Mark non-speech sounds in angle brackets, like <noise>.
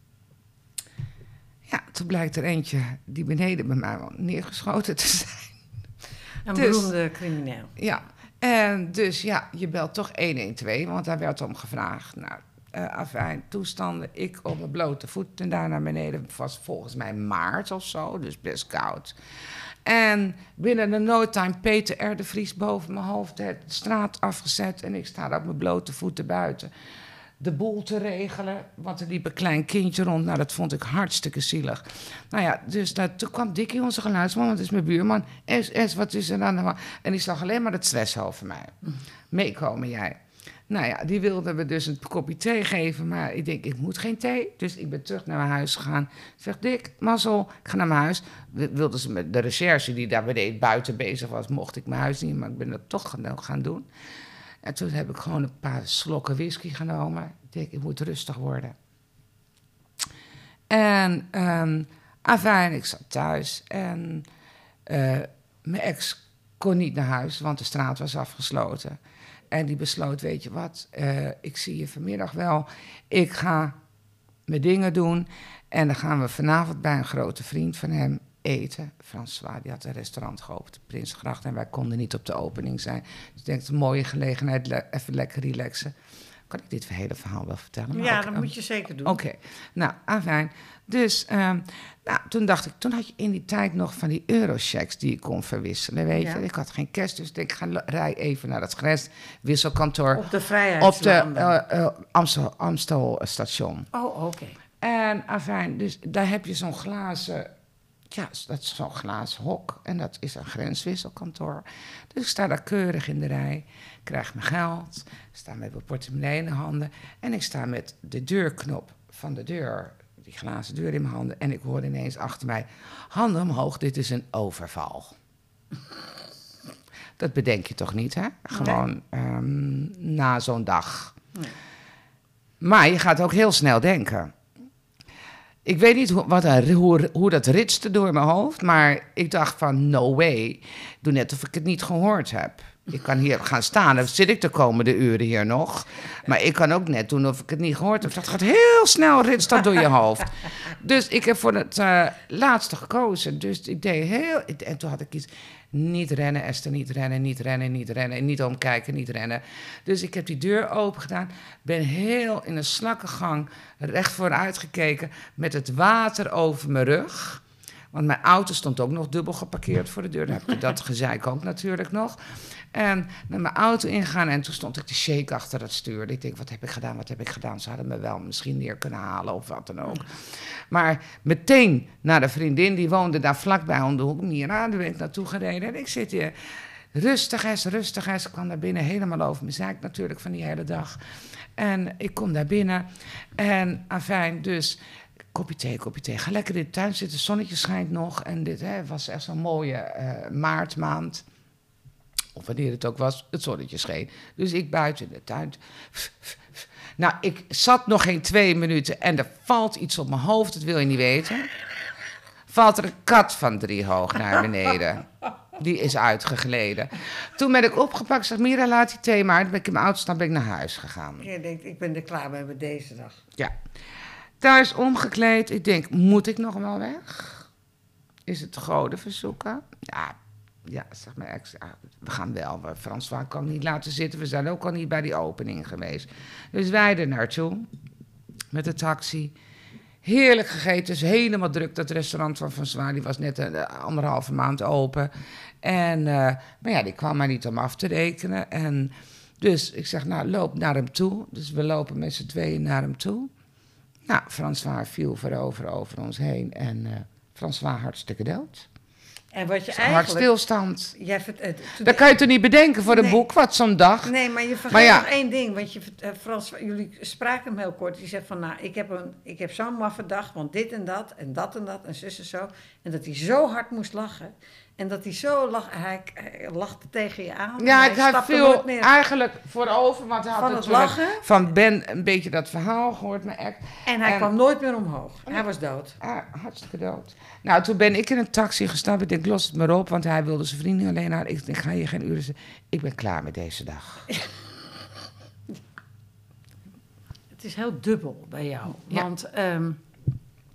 Ja, toen blijkt er eentje die beneden bij mij neergeschoten te zijn. Een dus- beroemde crimineel. Ja, en dus ja, je belt toch 112, want daar werd om gevraagd. Nou, eh afijn, toestanden. Ik op mijn blote voet en daar naar beneden. Het was volgens mij maart of zo, dus best koud. En binnen de no time Peter R. de Vries boven mijn hoofd de straat afgezet. En ik sta daar op mijn blote voeten buiten. De boel te regelen, want er liep een klein kindje rond. Nou, dat vond ik hartstikke zielig. Nou ja, dus toen kwam Dikkie, onze geluidsman, het is mijn buurman. S, S, wat is er aan de? En die zag alleen maar het stress over mij. Meekomen jij. Nou ja, die wilde me dus een kopje thee geven, maar ik denk, ik moet geen thee. Dus ik ben terug naar mijn huis gegaan. Zeg, Dick, mazzel, ik ga naar mijn huis. Wilden ze met de recherche die daar beneden buiten bezig was, mocht ik mijn huis niet, maar ik ben dat toch gaan doen. En toen heb ik gewoon een paar slokken whisky genomen. Ik moet rustig worden. En, ehm afijn, ik zat thuis en eh, mijn ex kon niet naar huis, want de straat was afgesloten. En die besloot, weet je wat, eh, ik zie je vanmiddag wel. Ik ga mijn dingen doen en dan gaan we vanavond bij een grote vriend van hem eten. François, die had een restaurant geopend, Prinsengracht, en wij konden niet op de opening zijn. Dus ik denk, het een mooie gelegenheid, le- even lekker relaxen. Kan ik dit hele verhaal wel vertellen? Maar Ja, ook, dat moet je zeker doen. Oké, nou, afijn. Dus ehm, nou, toen dacht ik, toen had je in die tijd nog van die eurochecks die je kon verwisselen, weet Ja. je. Ik had geen cash, dus ik denk, ga rij even naar het grenswisselkantoor Op de op de Amstel, Amstel station. Oh, oké. En afijn, dus daar heb je zo'n glazen, ja, dat is zo'n glazen hok. En dat is een grenswisselkantoor. Dus ik sta daar keurig in de rij, krijg mijn geld, sta met mijn portemonnee in de handen. En ik sta met de deurknop van de deur, die glazen deur in mijn handen. En ik hoor ineens achter mij, handen omhoog, dit is een overval. <laughs> Dat bedenk je toch niet, hè? Gewoon ehm, na zo'n dag. Maar je gaat ook heel snel denken. Ik weet niet hoe, wat hoe dat ritste door mijn hoofd, maar ik dacht van no way. Doe net of ik het niet gehoord heb. Ik kan hier gaan staan, dan zit ik de komende uren hier nog. Maar ik kan ook net doen of ik het niet gehoord heb. Dat gaat heel snel, ritst dat door je hoofd. Dus ik heb voor het eh, laatste gekozen. Dus ik deed heel... En toen had ik iets... Niet rennen, Esther, niet rennen, niet rennen, niet rennen. Niet omkijken, niet rennen. Dus ik heb die deur open gedaan. Ben heel in een slakkengang recht vooruit gekeken. Met het water over mijn rug. Want mijn auto stond ook nog dubbel geparkeerd voor de deur. Dan heb ik dat gezeik ook natuurlijk nog. En naar mijn auto ingaan en toen stond ik te shake achter het stuur. Ik denk, wat heb ik gedaan, wat heb ik gedaan? Ze hadden me wel misschien neer kunnen halen of wat dan ook. Maar meteen naar de vriendin, die woonde daar vlakbij om de hoek. Mira, daar ben ik naartoe gereden. En ik zit hier rustig eens, rustig eens. Ik kwam daar binnen helemaal over mijn zaak natuurlijk van die hele dag. En ik kom daar binnen en afijn, dus kopje thee, kopje thee. Ga lekker in de tuin zitten, het zonnetje schijnt nog. En dit hè, was echt zo'n mooie eh, maartmaand. Of wanneer het ook was, het zonnetje scheen. Dus ik buiten in de tuin. Nou, ik zat nog geen twee minuten en er valt iets op mijn hoofd, dat wil je niet weten. Valt er een kat van drie hoog naar beneden. Die is uitgegleden. Toen ben ik opgepakt, zeg Mira, laat die thee maar. Toen ben ik in mijn auto staan, ben ik naar huis gegaan. Je denkt, ik ben er klaar mee met deze dag. Ja. Thuis omgekleed. Ik denk, moet ik nog wel weg? Is het goden verzoeken? Ja, ja zeg maar we gaan wel. François kan niet laten zitten. We zijn ook al niet bij die opening geweest. Dus wij er naartoe. Met de taxi. Heerlijk gegeten. Is helemaal druk. Dat restaurant van François, die was net een eh, anderhalve maand open. En, eh, maar ja, die kwam maar niet om af te rekenen. En dus ik zeg, nou, loop naar hem toe. Dus we lopen met z'n tweeën naar hem toe. Nou, François viel voorover over ons heen. En eh François hartstikke dood. En wat je Eigenlijk... Hartstilstand. Jij eh, Dat kan je toch niet bedenken voor een Nee. boek, wat zo'n dag. Nee, maar je vergeet Maar ja. nog één ding. Want je, eh, Frans, jullie spraken hem heel kort. Die zegt van, nou, ik heb, een, ik heb zo'n maffe dag, want dit en dat, en dat en dat, en zus en zo. En dat hij zo hard moest lachen. En dat hij zo lach, hij, hij lachte tegen je aan. Ja, ik had veel nooit meer eigenlijk voorover, want hij had van het lachen. van Ben een beetje dat verhaal gehoord, maar echt En hij en- kwam nooit meer omhoog. Hij was dood. ah, hartstikke dood. Nou, toen ben ik in een taxi gestapt. Ik denk, los het maar op, want hij wilde zijn vrienden alleen naar. Ik denk, ga je geen uren. Ik ben klaar met deze dag. <laughs> Het is heel dubbel bij jou. Ja. Want ehm,